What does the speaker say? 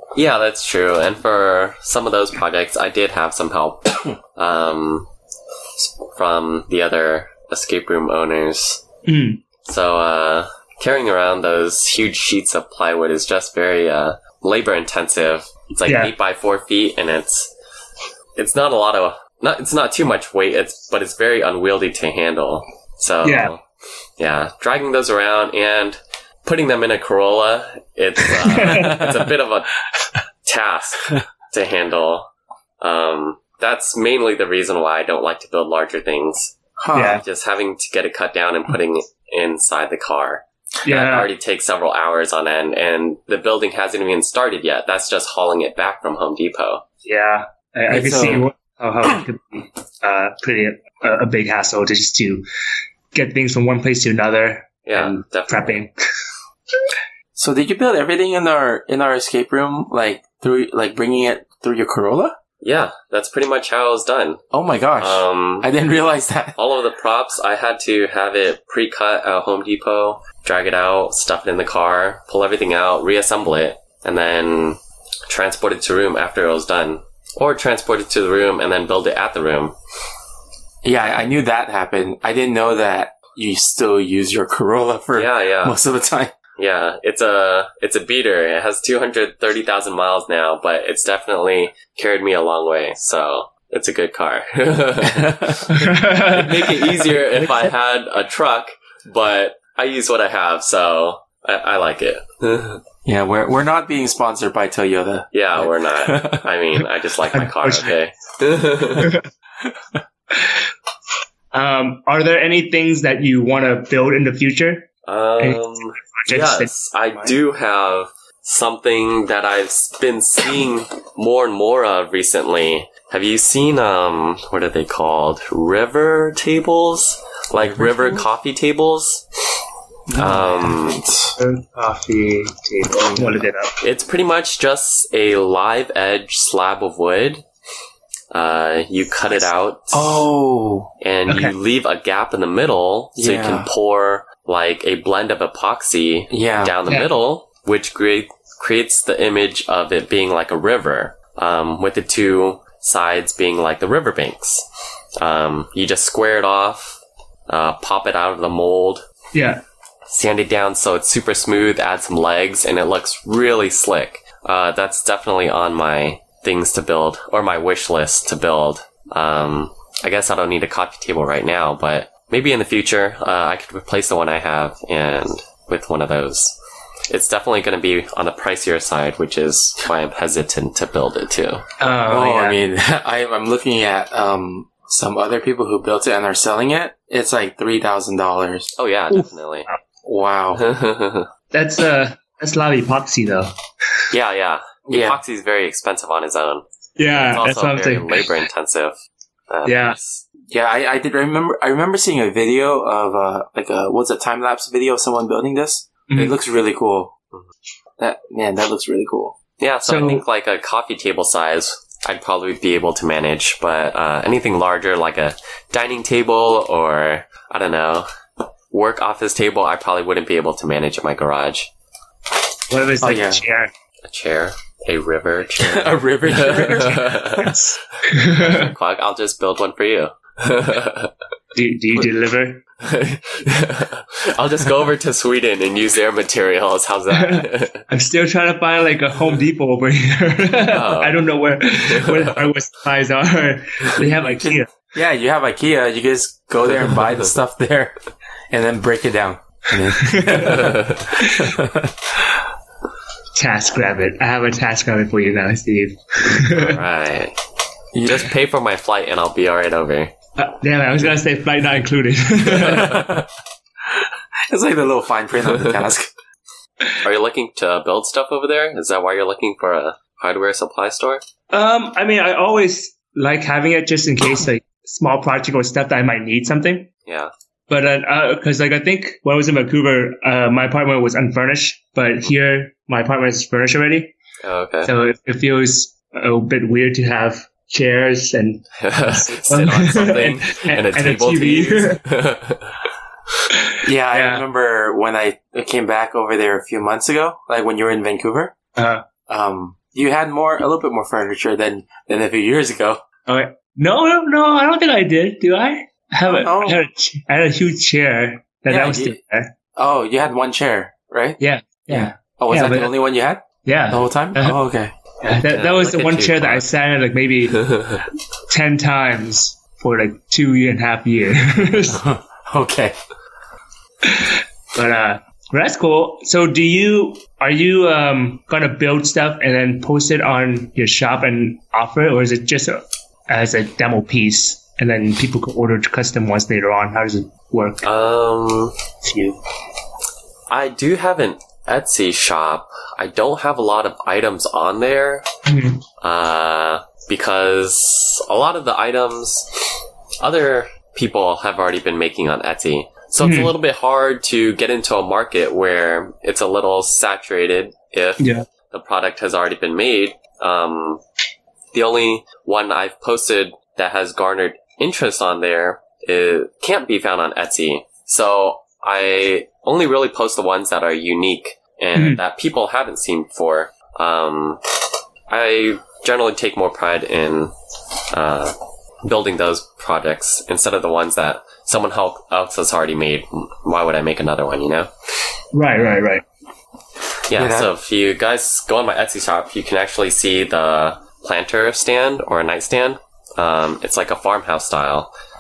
Yeah, that's true. And for some of those projects, I did have some help um, from the other escape room owners. Mm. So uh, carrying around those huge sheets of plywood is just very uh, labor intensive. It's like Yeah. eight by four feet, and it's it's not a lot of not it's not too much weight. It's but it's very unwieldy to handle. So Yeah. yeah, dragging those around and putting them in a Corolla, it's uh, it's a bit of a task to handle. Um, that's mainly the reason why I don't like to build larger things. Huh. Yeah. Just having to get it cut down and putting it inside the car. That Yeah, already takes several hours on end, and the building hasn't even started yet. That's just hauling it back from Home Depot. yeah. I, I And can so- see what- how, how it could be uh, pretty a, a big hassle to just to get things from one place to another. Yeah, And definitely. Prepping. So did you build everything in our, in our escape room, like through, like bringing it through your Corolla? Yeah, that's pretty much how it was done. Oh my gosh. Um, I didn't realize that. all of the props, I had to have it pre-cut at Home Depot, drag it out, stuff it in the car, pull everything out, reassemble it, and then transport it to room after it was done. Or transport it to the room and then build it at the room. Yeah, I I knew that happened. I didn't know that you still use your Corolla for Yeah, yeah. most of the time. Yeah, it's a it's a beater. It has 230,000 miles now, but it's definitely carried me a long way. So, it's a good car. It'd make it easier if I had a truck, but I use what I have, so I, I like it. Yeah, we're we're not being sponsored by Toyota. yeah, we're not. I mean, I just like my car, okay? Um, are there any things that you want to build in the future? Um, yes, I do have something that I've been seeing more and more of recently. Have you seen um what are they called? River tables, like river, coffee tables. Um, Coffee table. I'll look it up. it's pretty much just a live edge slab of wood. Uh, you cut it out Oh, and Okay. you leave a gap in the middle so you Yeah. can pour like a blend of epoxy yeah. down the Yeah. middle, which create, creates the image of it being like a river, um, with the two sides being like the riverbanks. Um, you just square it off, uh, pop it out of the mold, Yeah. sand it down so it's super smooth, add some legs, and it looks really slick. Uh, that's definitely on my things to build, or my wish list to build. Um, I guess I don't need a coffee table right now, but maybe in the future, uh, I could replace the one I have and with one of those. It's definitely going to be on the pricier side, which is why I'm hesitant to build it too. Oh, Oh, yeah. I mean, I, I'm looking at um, some other people who built it and are selling it. It's like three thousand dollars. Oh yeah, Oof. definitely. Wow. that's uh, that's a lot of epoxy though. yeah, yeah. Yeah. Epoxy is very expensive on its own. Yeah, it's also very labor intensive. Uh, Yeah. Yeah, I, I did remember. I remember seeing a video of uh, like a what's a time lapse video of someone building this. It Mhm. looks really cool. That man, that looks really cool. Yeah, so, So- I think like a coffee table size, I'd probably be able to manage, but uh, anything larger, like a dining table or I don't know, work office table, I probably wouldn't be able to manage in my garage. What if it's Oh, like yeah. a chair? A chair, a river chair. a river. Quack, I'll just build one for you. do, do you deliver? I'll just go over to Sweden and use their materials. How's that? I'm still trying to find like a Home Depot over here. Oh. I don't know where where the hardware supplies are. They have IKEA. yeah, you have IKEA. You guys go there and buy the stuff there, and then break it down. And Task Rabbit. I have a Task Rabbit for you now, Steve. Uh, right. then- Just pay for my flight and I'll be alright over. Uh, damn, it, I was gonna say flight not included. it's like the little fine print on the task. Are you looking to build stuff over there? Is that why you're looking for a hardware supply store? um, I mean, I always like having it just in case like small project or stuff that I might need something. Yeah. But uh, because like I think when I was in Vancouver, uh, my apartment was unfurnished, but here my apartment is furnished already, Oh, okay. so it, it feels a bit weird to have chairs and Sit on something and, And- a and a table to TV. use. Yeah, I Yeah. remember when I came back over there a few months ago, like when you were in Vancouver. Uh-huh. Um, you had more, a little bit more furniture than than a few years ago. no, no, no, I don't think I did. Do I? I have a, Oh. I had a, ch- I had a huge chair that, Yeah, that was you- still there. Oh, you had one chair, right? Yeah, yeah. Oh, was Yeah, that the but- only one you had the Yeah, whole time? Uh-huh. Oh, okay. that, that was Look the at one you, chair that I Clark. sat in like maybe Oh, ten times for like two year and a half years. Okay. But uh, well, that's cool. So, do you are you um gonna build stuff and then post it on your shop and offer it, or is it just a, as a demo piece and then people could order custom ones later on? How does it work? um, with you? I do have an Etsy shop. I don't have a lot of items on there. Mhm. Uh, because a lot of the items other people have already been making on Etsy. So it's a Hmm. little bit hard to get into a market where it's a little saturated if Yeah. the product has already been made. Um, the only one I've posted that has garnered interest on there it can't be found on Etsy. So I only really post the ones that are unique and Mhm. that people haven't seen before. Um, I generally take more pride in uh, building those projects instead of the ones that someone hel- else has already made. Why would I make another one, you know? Right, right, right. Yeah, Yeah. so if you guys go on my Etsy shop, you can actually see the planter stand or a nightstand. Um, it's like a farmhouse style.